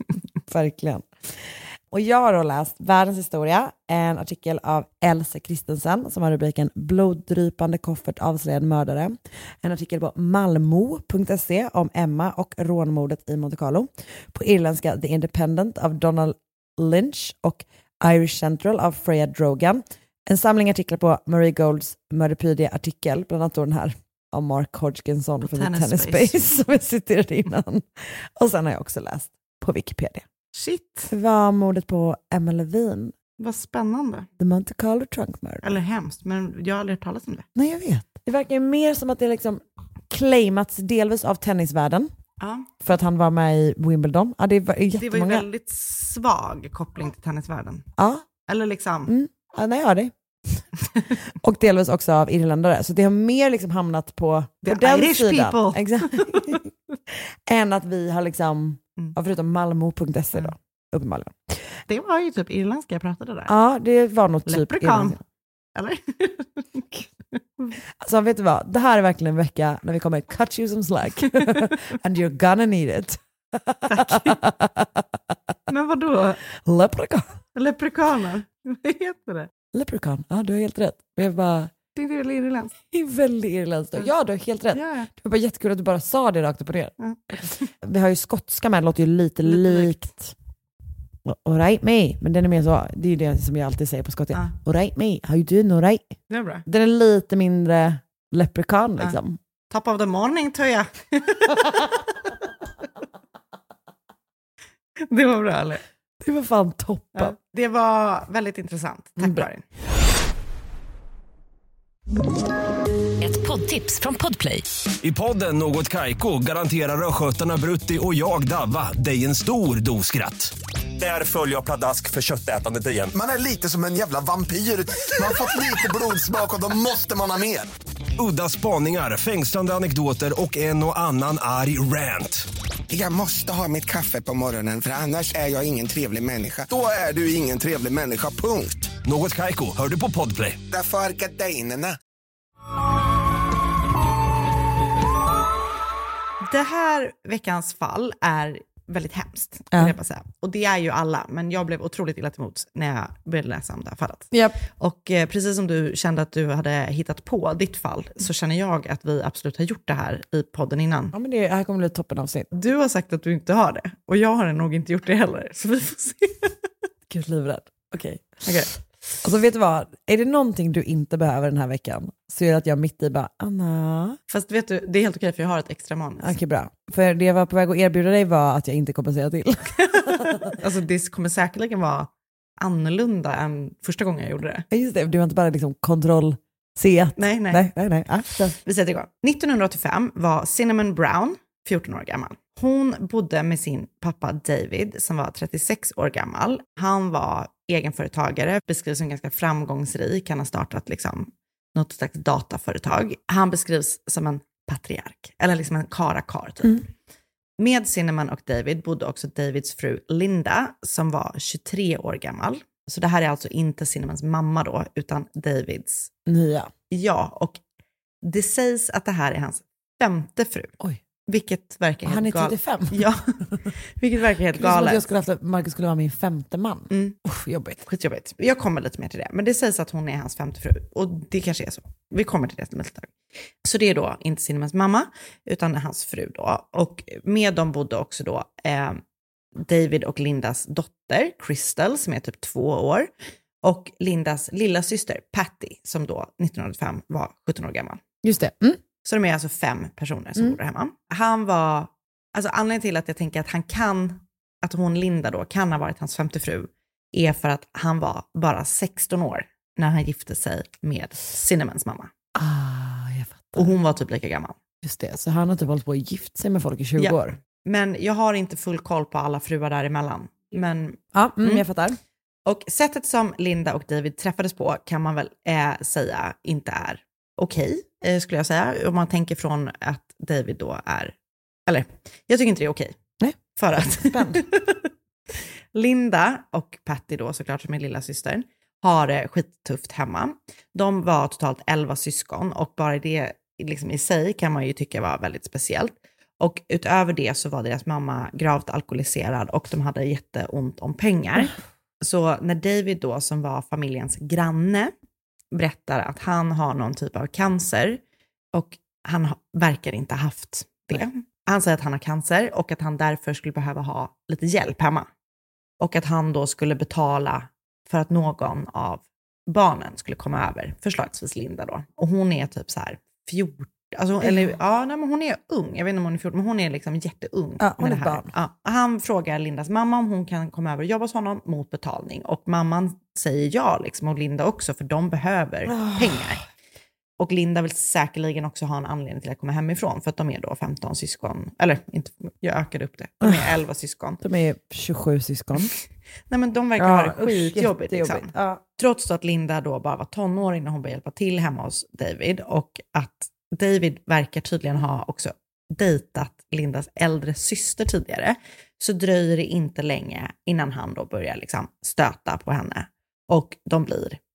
Verkligen. Och jag har då läst Världens historia, en artikel av Else Christensen som har rubriken Bloddrypande koffert avslöjad mördare. En artikel på malmo.se om Emma och rånmordet i Monte Carlo. På irländska The Independent av Donald Lynch och Irish Central av Freya Drogan. En samling artiklar på Marie Golds Murderpedia-artikel, bland annat då den här av Mark Hodgkinson från Tennis. Space som jag citerade innan. Och sen har jag också läst på Wikipedia. Shit, Det var mordet på Emma Levin, vad spännande. The Monte Carlo Trunk Murder. Eller hemskt, men jag har aldrig hört talas om det. Nej, jag vet. Det verkar ju mer som att det liksom claimats delvis av tennisvärlden, Ja. för att han var med i Wimbledon. Ja, det var Det var ju väldigt svag koppling till tennisvärlden. Ja, Eller liksom, Mm. ja nej, jag har det. Och delvis också av irländare. Så det har mer liksom hamnat på, på den Irish sidan. people. Exakt. Än att vi har liksom, Mm. ja, förutom malmo.se då, Mm. uppenbarligen. det var ju typ irländska jag pratade där. Ja, det var nog typ Leprechaun. irländska. Eller? Alltså vet du vad, det här är verkligen en vecka när vi kommer cut you some slack. And you're gonna need it. men vadå? Leprechaun. Leprekaner? Vad heter det? Leprechaun, ja du har helt rätt. Det är bara Det är väl irländskt? det är väldigt irländskt. Ja du har helt rätt. Ja, ja. Det var bara jättekul att du bara sa det rakt upp och ner. Ja. Vi har ju skotska med, det låter ju lite, likt Alright me, men den är mer så, det är ju det som jag alltid säger på skotska. Ja. Alright me, how you doing alright? Det är bra. Den är lite mindre leprechaun liksom. Top of the morning, tror jag. det var bra, eller? Det var fan toppen. Ja, det var väldigt intressant. Tack, bra. Karin. Poddtips från Podplay. I podden Något Kaiko garanterar östgötarna Brutti och jag, Davva, dig en stor dos skratt. Där följer jag pladask för köttätandet igen. Man är lite som en jävla vampyr. Man har fått lite blodsmak och då måste man ha mer. Udda spaningar, fängslande anekdoter och en och annan arg rant. Jag måste ha mitt kaffe på morgonen för annars är jag ingen trevlig människa. Då är du ingen trevlig människa, punkt. Något Kaiko, hör du på Podplay. Därför är Det här veckans fall är väldigt hemskt, Ja. jag bara säga. Och det är ju alla, men jag blev otroligt illa till när jag började läsa om det här fallet. Japp. Och eh, precis som du kände att du hade hittat på ditt fall, så känner jag att vi absolut har gjort det här i podden innan. Ja men det här kommer bli ett toppenavsnitt. Du har sagt att du inte har det, och jag har nog inte gjort det heller, så vi får se. Gud livrädd. Okej. Okej. Alltså vet du vad, är det någonting du inte behöver den här veckan så är det att jag mitt i bara, Anna. Fast vet du, det är helt okej för jag har ett extra manus. Okej bra. För det jag var på väg att erbjuda dig var att jag inte kommer säga till. Alltså det kommer säkerligen vara annorlunda än första gången jag gjorde det. Ja, Just det, det var inte bara liksom kontroll C. Nej, nej. Nej, nej, nej. Ah. Vi sätter igång. 1985 var Cinnamon Brown 14 år gammal. Hon bodde med sin pappa David som var 36 år gammal. Han var egenföretagare, beskrivs som ganska framgångsrik. Han har startat liksom något slags dataföretag. Han beskrivs som en patriark, eller liksom en karakar typ. Mm. Med Cinnamon och David bodde också Davids fru Linda som var 23 år gammal. Så det här är alltså inte Cinnamons mamma då, utan Davids. Nya. Ja, och det sägs att det här är hans femte fru. Oj. Vilket verkar helt Han är galet. 35. Ja, vilket verkar helt Det är som att jag galet. skulle haft, Marcus skulle vara min femte man. Mm. Usch, jobbigt. Skitjobbigt. Jag kommer lite mer till det. Men det sägs att hon är hans femte fru. Och det kanske är så. Vi kommer till det om ett tag. Så det är då inte Cinnamons mamma, utan hans fru då. Och med dem bodde också då eh, David och Lindas dotter, Crystal, som är typ två år. Och Lindas lilla syster Patty, som då 1905 var 17 år gammal. Just det. Mm. Så de är alltså fem personer som Mm. bor där hemma. Han var, alltså anledningen till att jag tänker att han kan, att hon Linda då kan ha varit hans femte fru, är för att han var bara 16 år när han gifte sig med Cinnamons mamma. Ah, jag fattar. Och hon var typ lika gammal. Just det, så han har typ hållit på och gift sig med folk i 20 Ja. år. Men jag har inte full koll på alla fruar däremellan. Men, Ja, mm, Mm. jag fattar. och sättet som Linda och David träffades på kan man väl eh, säga inte är okej, eh, skulle jag säga. Om man tänker från att David då är, eller jag tycker inte det är okej. Nej. För att. Linda och Patty då såklart som är lilla systern har det skittufft hemma. De var totalt 11 syskon och bara det liksom i sig kan man ju tycka var väldigt speciellt. Och utöver det så var deras mamma gravt alkoholiserad och de hade jätteont om pengar. Så när David då, som var familjens granne, berättar att han har någon typ av cancer och han ha, verkar inte ha haft det. Han säger att han har cancer och att han därför skulle behöva ha lite hjälp hemma. Och att han då skulle betala för att någon av barnen skulle komma över, förslagsvis Linda då. Och hon är typ så här 14, alltså, eller ja, nej, men hon är ung, jag vet inte om hon är 14, men hon är liksom jätteung. Ja, hon är barn. Ja. Han frågar Lindas mamma om hon kan komma över och jobba hos honom mot betalning. Och mamman säger ja, liksom, och Linda också, för de behöver Ah. pengar. Och Linda vill säkerligen också ha en anledning till att komma hemifrån, för att de är då 15 syskon. Eller, inte, jag ökade upp det. De Ah. är 11 syskon. De är 27 syskon. Nej men de verkar ha det skitjobbigt. Liksom. Ja. Trots att Linda då bara var tonåring när hon började hjälpa till hemma hos David. Och att David verkar tydligen ha också dejtat Lindas äldre syster tidigare. Så dröjer det inte länge innan han då börjar liksom stöta på henne. Och de blir